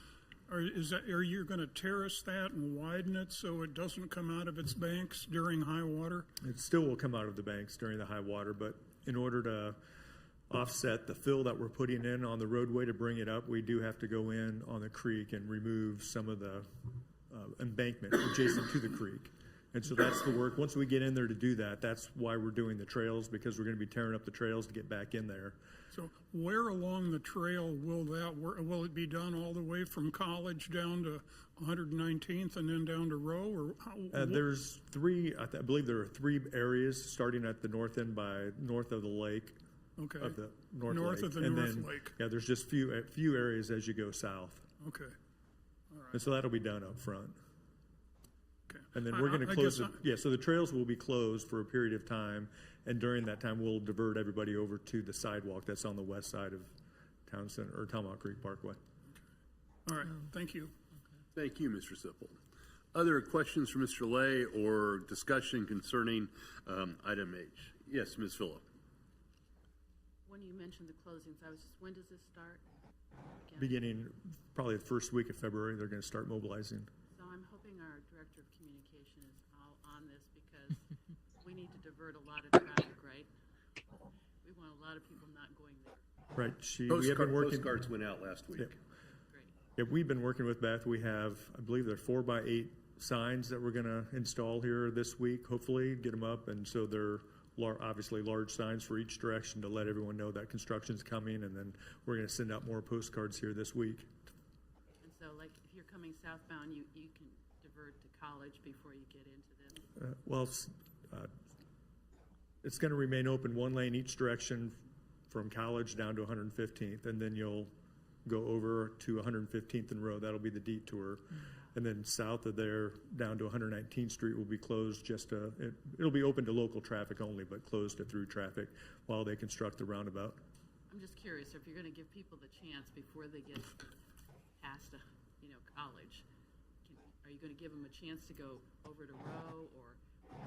Or is that, are you going to terrace that and widen it so it doesn't come out of its banks during high water? It still will come out of the banks during the high water, but in order to offset the fill that we're putting in on the roadway to bring it up, we do have to go in on the creek and remove some of the uh, embankment adjacent to the creek. And so that's the work. Once we get in there to do that, that's why we're doing the trails, because we're going to be tearing up the trails to get back in there. So where along the trail will that, wor- will it be done all the way from College down to 119th and then down to Row? Or how- Uh, there's three, I, th- I believe there are three areas, starting at the north end by north of the lake, Okay. of the north lake. North of the and North then- Lake. Yeah, there's just few, a few areas as you go south. Okay, And so that'll be done up front. okay. And then I- we're I- going I to close, guess the- yeah, so the trails will be closed for a period of time. And during that time, we'll divert everybody over to the sidewalk that's on the west side of Town Center, or Tomahawk Creek Parkway. I- All right, thank you. Thank you, Mr. Sipple. Other questions for Mr. Lay or discussion concerning um, item H? Yes, Ms. Phillip. When you mentioned the closings, I was just, when does this start? Again, Beginning probably the first week of February, they're going to start mobilizing. So I'm hoping our director of communication is all on this because we need to divert a lot of traffic, right? We want a lot of people not going there. Right, she, we have Postcard- been working. Postcards went out last week. Great. Yeah, we've been working with Beth. We have, I believe they're four by eight signs that we're gonna install here this week, hopefully, get them up. And so they're lar- obviously large signs for each direction to let everyone know that construction's coming. And then we're gonna send out more postcards here this week. And so like if you're coming southbound, you, you can divert to college before you get into this. Uh, Well, s- uh, it's gonna remain open one lane each direction from College down to 115th. And then you'll go over to 115th and Row. That'll be the detour. And then south of there, down to 119th Street will be closed just to, it- it'll be open to local traffic only, but closed to through traffic while they construct the roundabout. I'm just curious, if you're gonna give people the chance before they get past, uh, you know, college, can- are you gonna give them a chance to go over to Row or